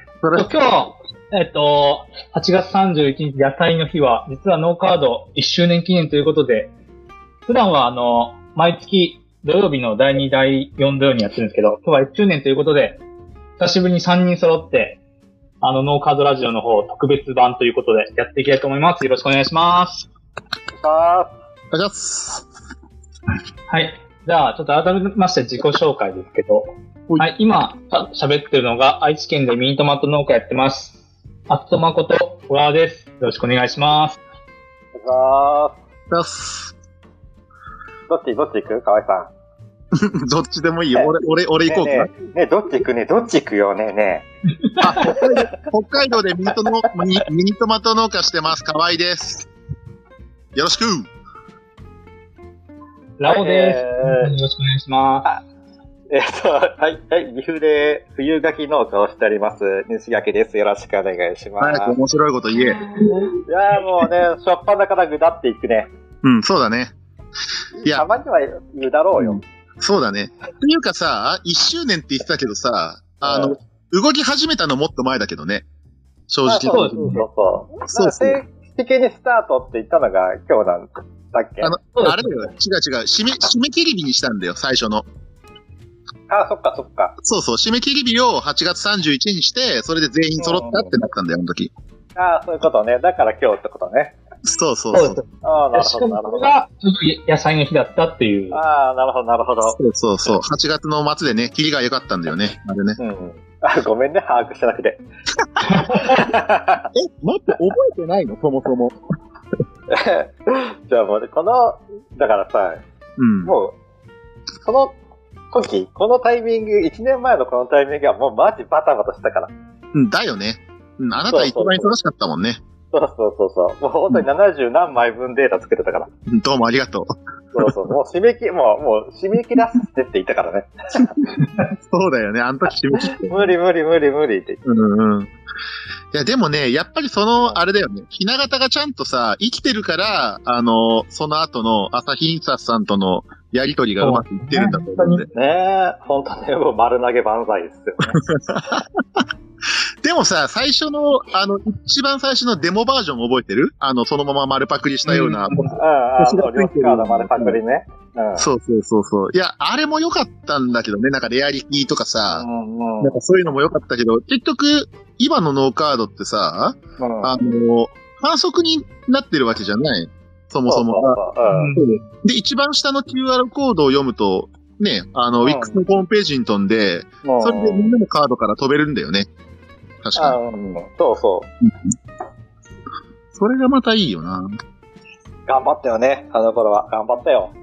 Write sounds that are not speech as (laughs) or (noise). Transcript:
それ今日、えっと、8月31日野菜の日は、実はノーカード1周年記念ということで、普段はあの、毎月土曜日の第2、第4土曜にやってるんですけど、今日は1周年ということで、久しぶりに3人揃って、あの、ノーカードラジオの方特別版ということでやっていきたいと思います。よろしくお願いします。あお願いします。はい。じゃあ、ちょっと改めまして自己紹介ですけど、ほいはい、今、た喋ってるのが愛知県でミニトマト農家やってます。あつとまこと、小川です。よろしくお願いします。ーあお願いします。ーどっち、どっち行く河合さ (laughs) どっちでもいいよ。はい俺、俺、俺ん。行こうかな。ねえねえねえ、どっち行くねどっち行くよねね北海道でミニトのミニミニトマト農家してます。河合です。よろしく。ラオです。えよろしくお願いしまえっと、はい、はい、岐阜で冬柿農家をしております、西垣です。よろしくお願いしま早すく。面白いこと言え。いやーもうね、 (laughs) しょっぱなからぐだっていくね。うん、そうだね。いやたまにはぐだろうよ。そうだね。っていうかさ、1周年って言ってたけどさ、あの、動き始めたのもっと前だけどね。正ま直あ。そうそうそう。そうそうなんか正式にスタートって言ったのが今日なんだっけあのす。あれだよ。違う違う。締め、締め切り日にしたんだよ、最初の。あ、そっかそっか。そうそう。締め切り日を8月31日にして、それで全員揃ったってなったんだよ、あの時。あそういうことね。だから今日ってことね。そうそうそうそでう。す。ああ、なるしほかど、なもるこほれが、ちょっと野菜の日だったっていうど。。ああ、なるほど、なるほど。そうそうそう。8月の末でね、霧が良かったんだよね。あれね。うん。あ、ごめんね、把握してなくて。 (laughs) え、待って、覚えてないのそもそも。じゃあもうね、この、だからさ、うん。もう、その時、このタイミング、1年前のこのタイミングはもうマジバタバタしたから。うんだよね。うん、あなた一番忙しかったもんね。そうそうそうそう。もう本当に70何枚分データ作ってたから。うんどうもありがとう。そうそう。もう締め切り、もう、もう締め切らせてって言ったからね。そうだよね。あの時締め切って。無理無理無理無理って。うんうん。いや、でもね、やっぱりその、あれだよね。ひな形がちゃんとさ、生きてるから、あの、その後の朝日印刷さんとのやりとりがうまくいってるんだと思うんで。ねえ、本当ね、もう丸投げ万歳ですよね。でもさ、最初の、あの、一番最初のデモバージョン覚えてるあの、そのまま丸パクリしたような、うんうん、ああ、そ星う、がつ両いスてるカードまでパクリね。うん。そうそうそうそう。いや、あれも良かったんだけどね、なんかレアリティとかうさ、んうんなんかそういうのも良かったけど、結局、今のノーカードってさ、うんあの、反則になってるわけじゃないそもそもが。そうそうそううんで、一番下の QR コードを読むと、ね、あの、うん WIX のホームページに飛んで、もうそれでみんなのカードから飛べるんだよね。確あかに。うんそうそそれがまたいいよな。う。頑張ったよね、あの頃は。頑張ったよ。